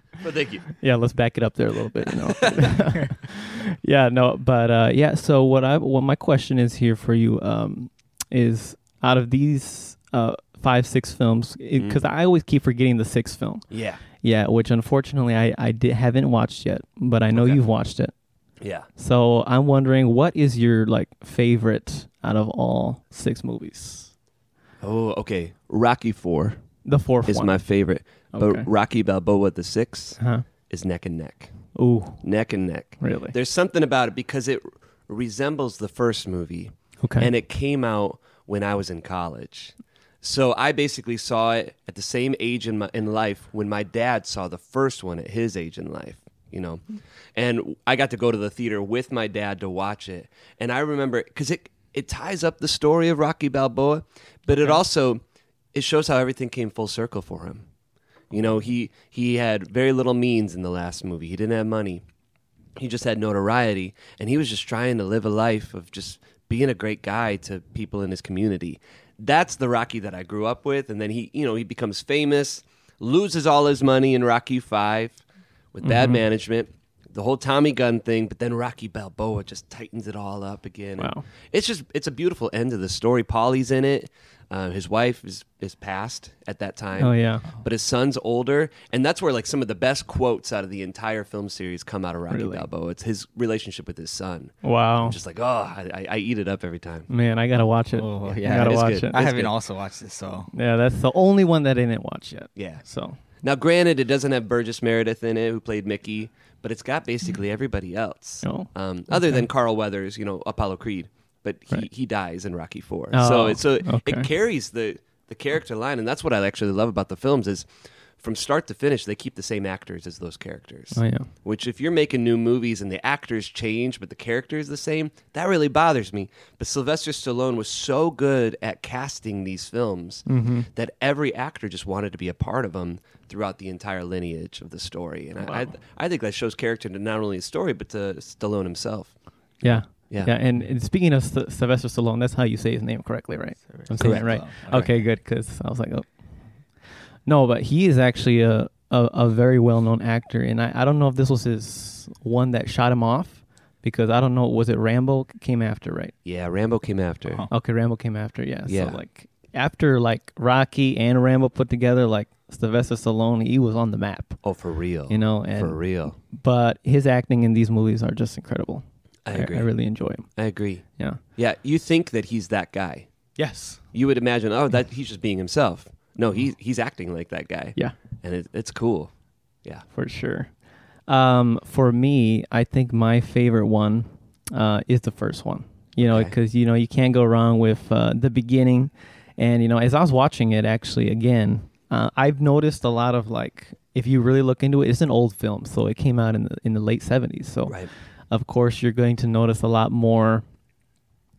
Oh, thank you. yeah let's back it up there a little bit you know yeah no but uh yeah so what i what my question is here for you um is out of these uh five six films Mm-hmm. because i always keep forgetting the sixth film Yeah, yeah which unfortunately i i di- haven't watched yet but i know Okay. you've watched it yeah. so i'm wondering what is your like favorite out of all six movies Oh, okay. Rocky Four the fourth is one my favorite, Okay. but Rocky Balboa the sixth huh is neck and neck, ooh neck and neck. really There's something about it because it resembles the first movie. okay and it came out when I was in college. So I basically saw it at the same age in my in life when my dad saw the first one at his age in life, you know. And I got to go to the theater with my dad to watch it. And I remember cuz it it ties up the story of Rocky Balboa, but it also it shows how everything came full circle for him. You know, he he had very little means in the last movie. He didn't have money he just had notoriety and he was just trying to live a life of just being a great guy to people in his community that's the rocky that i grew up with and then he you know he becomes famous loses all his money in rocky 5 with Mm-hmm. bad management the whole tommy gun thing but then rocky balboa just tightens it all up again Wow. it's just it's a beautiful end to the story polly's in it uh, his wife is is passed at that time oh yeah but his son's older, and that's where like some of the best quotes out of the entire film series come out of Rocky Really? Balboa. It's his relationship with his son. wow I'm just like, oh, I, I- I eat it up every time. Man, I gotta watch it. Oh, I yeah, gotta it is watch good. it. I It's haven't good. also watched this, so yeah, that's the only one that I didn't watch yet. Yeah. So Now, granted, it doesn't have Burgess Meredith in it, who played Mickey, but it's got basically everybody else, Oh, um, other than Carl Weathers, you know, Apollo Creed. But he, Right. he dies in Rocky Four, Oh, so it, so okay. it carries the the character line, and that's what I actually love about the films is from start to finish they keep the same actors as those characters. oh yeah. which if you're making new movies and the actors change but the character is the same, that really bothers me. But Sylvester Stallone was so good at casting these films Mm-hmm. that every actor just wanted to be a part of them throughout the entire lineage of the story. And I, I, I think that shows character to not only the story but to Stallone himself. Yeah. Yeah. and, and speaking of Sy- Sylvester Stallone, that's how you say his name correctly, right? I'm saying that right. Correct. Correct. Okay, good. Because I was like, oh, no, but he is actually a a, a very well known actor, and I, I don't know if this was his one that shot him off because I don't know was it Rambo came after, right? Yeah, Rambo came after. Uh-huh. Okay, Rambo came after, yeah. Yeah. So like after like Rocky and Rambo put together, like Sylvester Stallone, he was on the map. Oh, for real. You know, and for real. but his acting in these movies are just incredible. I agree. I, really enjoy him. I agree. Yeah. Yeah, you think that he's that guy. Yes. You would imagine, oh, that he's just being himself. No, he, he's acting like that guy. Yeah, And it, it's cool. Yeah. for sure. Um, for me, I think my favorite one uh, is the first one. You know, Okay. because you know you can't go wrong with uh, the beginning. And you know, as I was watching it actually again, uh, I've noticed a lot of like, if you really look into it, it's an old film, so it came out in the in the late seventies. So Right. of course, you're going to notice a lot more